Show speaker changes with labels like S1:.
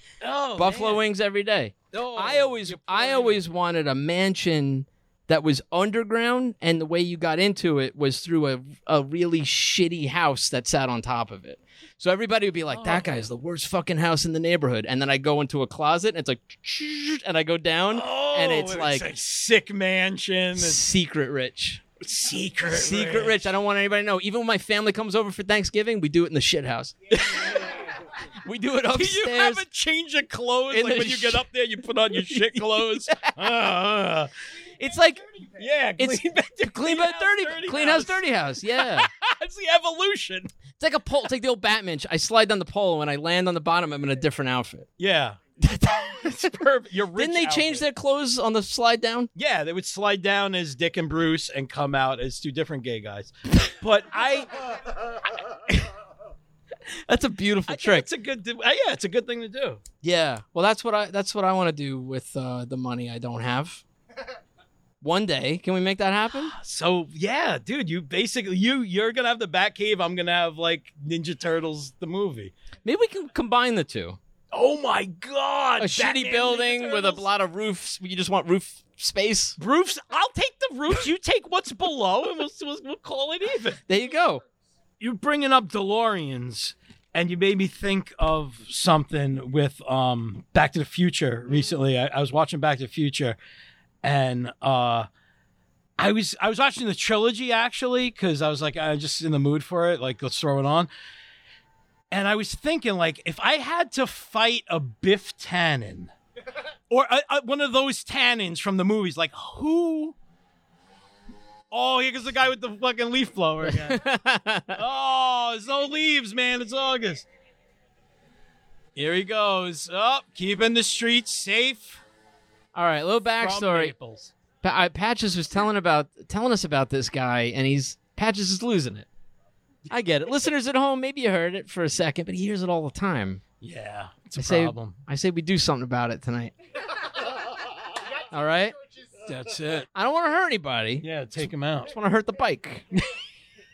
S1: Oh,
S2: buffalo
S1: man.
S2: wings every day.
S1: Oh,
S2: I always,
S1: you're
S2: I
S1: pouring-
S2: always wanted a mansion that was underground, and the way you got into it was through a a really shitty house that sat on top of it. So everybody would be like,
S1: Oh.
S2: "That guy's the worst fucking house in the neighborhood," and then I go into a closet, and it's like, and I go down,
S1: Oh,
S2: and it's
S1: a
S2: like
S1: sick mansion, a
S2: secret rich,
S1: secret,
S2: secret rich. I don't want anybody to know. Even when my family comes over for Thanksgiving, we do it in the shit house. we do it
S1: Do
S2: upstairs.
S1: you have a change of clothes?
S2: In
S1: Like
S2: the
S1: when you get
S2: sh-
S1: up there, you put on your shit clothes. Uh, uh,
S2: it's like
S1: yeah,
S2: It's-
S1: clean, back to
S2: clean but dirty, clean house, dirty house. Yeah.
S1: That's the evolution.
S2: It's like a pole. It's like the old Batman. sh- I slide down the pole, and when I land on the bottom, I'm in a different outfit.
S1: Yeah, it's perfect. Your rich
S2: Didn't they change
S1: outfit.
S2: their clothes on the slide down?
S1: Yeah, they would slide down as Dick and Bruce and come out as two different gay guys. But I,
S2: That's a beautiful
S1: I
S2: trick.
S1: It's a good. uh, Yeah, it's a good thing to do.
S2: Yeah. Well, that's what I that's what I want to do with uh, the money I don't have. One day, can we make that happen?
S1: So yeah, dude, you basically you you're gonna have the Batcave. I'm gonna have like Ninja Turtles the movie.
S2: Maybe we can combine the two.
S1: Oh my god!
S2: A shitty
S1: Batman,
S2: building
S1: Ninja
S2: with a
S1: Turtles.
S2: lot of roofs. You just want roof space.
S1: roofs. I'll take the roofs. You take what's below, and we'll, we'll we'll call it even.
S2: There you go.
S1: You're bringing up DeLoreans, and you made me think of something with um Back to the Future recently. I, I was watching Back to the Future, and uh. I was I was watching the trilogy actually because I was like I'm just in the mood for it like let's throw it on, and I was thinking like if I had to fight a Biff Tannen or a, a- one of those Tannins from the movies like who oh here goes the guy with the fucking leaf blower again. oh there's no leaves man it's August here he goes up keeping the streets safe
S2: All right, a little
S1: from
S2: backstory.
S1: Naples.
S2: Pa- I, Patches was telling about telling us about this guy, and he's Patches is losing it. I get it. Listeners at home, maybe you heard it for a second, but he hears it all the time.
S1: yeah it's
S2: I
S1: a
S2: say,
S1: problem
S2: I say we do something about it tonight. All right.
S1: that's it
S2: I don't want to hurt anybody.
S1: yeah take him out.
S2: just want to hurt the bike.